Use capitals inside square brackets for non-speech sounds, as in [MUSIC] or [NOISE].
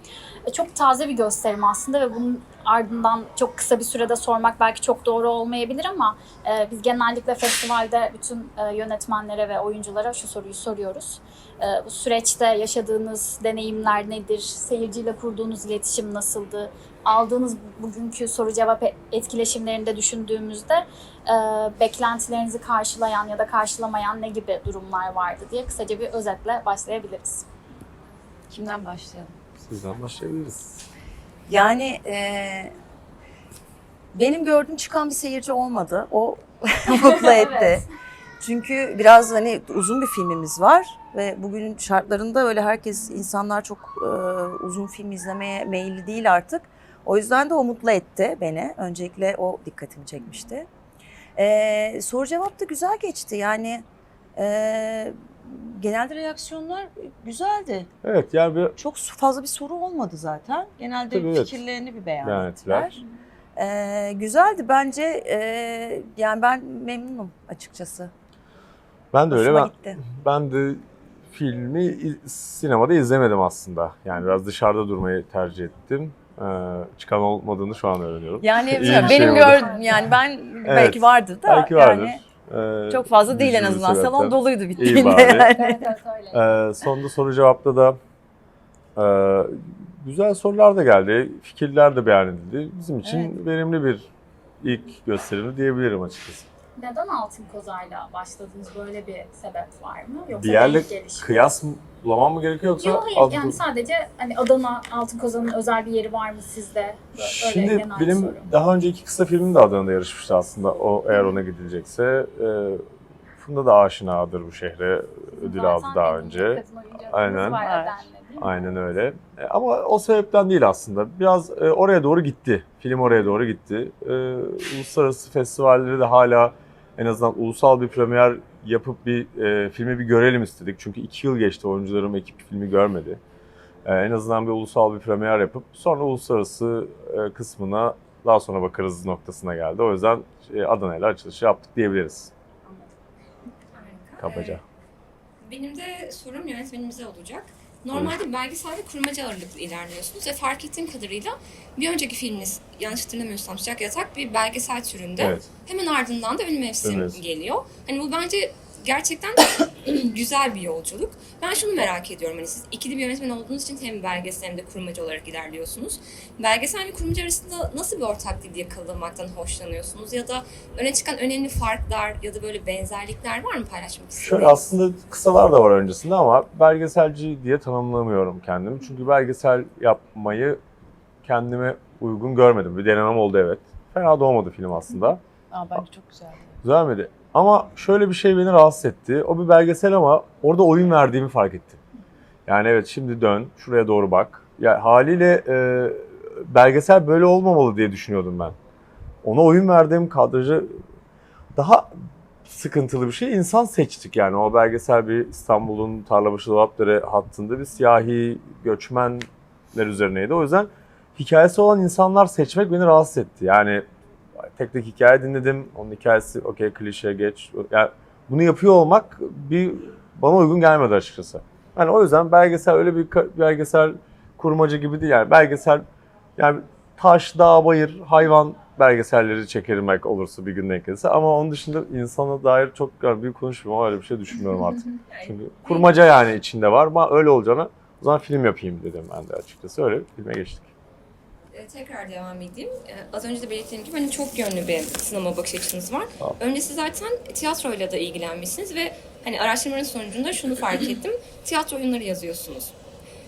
Ee, Çok taze bir gösterim aslında ve bunun ardından çok kısa bir sürede sormak belki çok doğru olmayabilir ama e, biz genellikle festivalde bütün e, yönetmenlere ve oyunculara şu soruyu soruyoruz. E, Bu süreçte yaşadığınız deneyimler nedir? Seyirciyle kurduğunuz iletişim nasıldı? aldığınız bugünkü soru cevap e- etkileşimlerinde düşündüğümüzde e, beklentilerinizi karşılayan ya da karşılamayan ne gibi durumlar vardı diye kısaca bir özetle başlayabiliriz. Kimden başlayalım? Sizden başlayabiliriz. Yani e, benim gördüğüm çıkan bir seyirci olmadı. O [LAUGHS] mutlu etti. Evet. Çünkü biraz hani uzun bir filmimiz var ve bugünün şartlarında öyle herkes insanlar çok e, uzun film izlemeye meyilli değil artık. O yüzden de o mutlu etti beni. Öncelikle o dikkatimi çekmişti. E, soru cevap da güzel geçti. Yani e, genelde reaksiyonlar güzeldi. Evet yani bir Çok fazla bir soru olmadı zaten. Genelde Tabii, evet. fikirlerini bir beyan Beyan ettiler. ettiler. Ee, güzeldi bence. Ee, yani ben memnunum açıkçası. ben de öyle Hoşuma ben, gitti. ben de filmi sinemada izlemedim aslında. Yani biraz dışarıda durmayı tercih ettim. Ee, çıkan olmadığını şu an öğreniyorum. Yani [LAUGHS] benim şey gördüm yani ben belki vardı da Belki vardır. yani Ee, çok fazla değil en azından. sebepten. Salon doluydu İyi bittiğinde bari. yani. Ee, sonunda soru cevapta da e, güzel sorular da geldi. Fikirler de beyan edildi. Bizim için verimli bir ilk gösterimi diyebilirim açıkçası. Neden Altın Koza'yla başladınız? Böyle bir sebep var mı? Yoksa Diğerle? Kıyaslamam mı gerekiyor yoksa? Yok hayır az- yani sadece hani Adana Altın Koza'nın özel bir yeri var mı sizde? Öyle Şimdi genel benim soru. daha önceki kısa filmim de Adana'da yarışmıştı aslında. O eğer ona gidilecekse. E, Funda da aşinadır bu şehre. Ödül Zaten aldı daha önce. kadın Aynen. var Evet. Aden'le, değil mi? Aynen öyle. E, ama o sebepten değil aslında. Biraz e, oraya doğru gitti. Film oraya doğru gitti. E, uluslararası festivalleri de hala en azından ulusal bir premier yapıp bir e, filmi bir görelim istedik. Çünkü iki yıl geçti oyuncularım ekip filmi görmedi. E, en azından bir ulusal bir premier yapıp sonra uluslararası e, kısmına daha sonra bakarız noktasına geldi. O yüzden e, Adana ile açılışı yaptık diyebiliriz kabaca. Ee, Benim de sorum yönetmenimize olacak. Normalde belgesel ve kurmaca ağırlıklı ilerliyorsunuz ve fark ettiğim kadarıyla bir önceki filminiz yanlış hatırlamıyorsam Sıcak Yatak bir belgesel türünde. Evet. Hemen ardından da Ünlü Mevsim Mevsim. geliyor. Hani bu bence gerçekten [CLEARS THROAT] güzel bir yolculuk. Ben şunu merak ediyorum hani siz ikili bir yönetmen olduğunuz için hem belgesel hem de kurmaca olarak ilerliyorsunuz. Belgesel ve kurmaca arasında nasıl bir ortak dil yakalamaktan hoşlanıyorsunuz ya da öne çıkan önemli farklar ya da böyle benzerlikler var mı paylaşmak istediğiniz? Şöyle aslında kısalar da var öncesinde ama belgeselci diye tanımlamıyorum kendimi. Çünkü belgesel yapmayı kendime uygun görmedim. Bir denemem oldu evet. Fena da olmadı film aslında. Aa, bence çok güzeldi. Güzel miydi? Ama şöyle bir şey beni rahatsız etti. O bir belgesel ama orada oyun verdiğimi fark ettim. Yani evet şimdi dön, şuraya doğru bak. Ya haliyle e, belgesel böyle olmamalı diye düşünüyordum ben. Ona oyun verdiğim kadrajı daha sıkıntılı bir şey. İnsan seçtik yani. O belgesel bir İstanbul'un Tarlabaşı Dolapdere hattında bir siyahi göçmenler üzerineydi. O yüzden hikayesi olan insanlar seçmek beni rahatsız etti. Yani tek tek hikaye dinledim. Onun hikayesi okey klişe geç. Yani bunu yapıyor olmak bir bana uygun gelmedi açıkçası. Yani o yüzden belgesel öyle bir belgesel kurmaca gibi değil yani. Belgesel yani taş, dağ, bayır, hayvan belgeselleri çekerim belki olursa bir gün denk gelirse. Ama onun dışında insana dair çok yani büyük konuşmuyorum. Öyle bir şey düşünmüyorum [LAUGHS] artık. Çünkü kurmaca yani içinde var. Ama öyle olacağına o zaman film yapayım dedim ben de açıkçası. Öyle filme geçtik. E, tekrar devam edeyim. E, az önce de belirttiğim gibi hani çok yönlü bir sinema bakış açınız var. Tamam. Öncesi zaten tiyatroyla da ilgilenmişsiniz ve hani araştırmanın sonucunda şunu fark ettim. [CLEARS THROAT] Tiyatro oyunları yazıyorsunuz.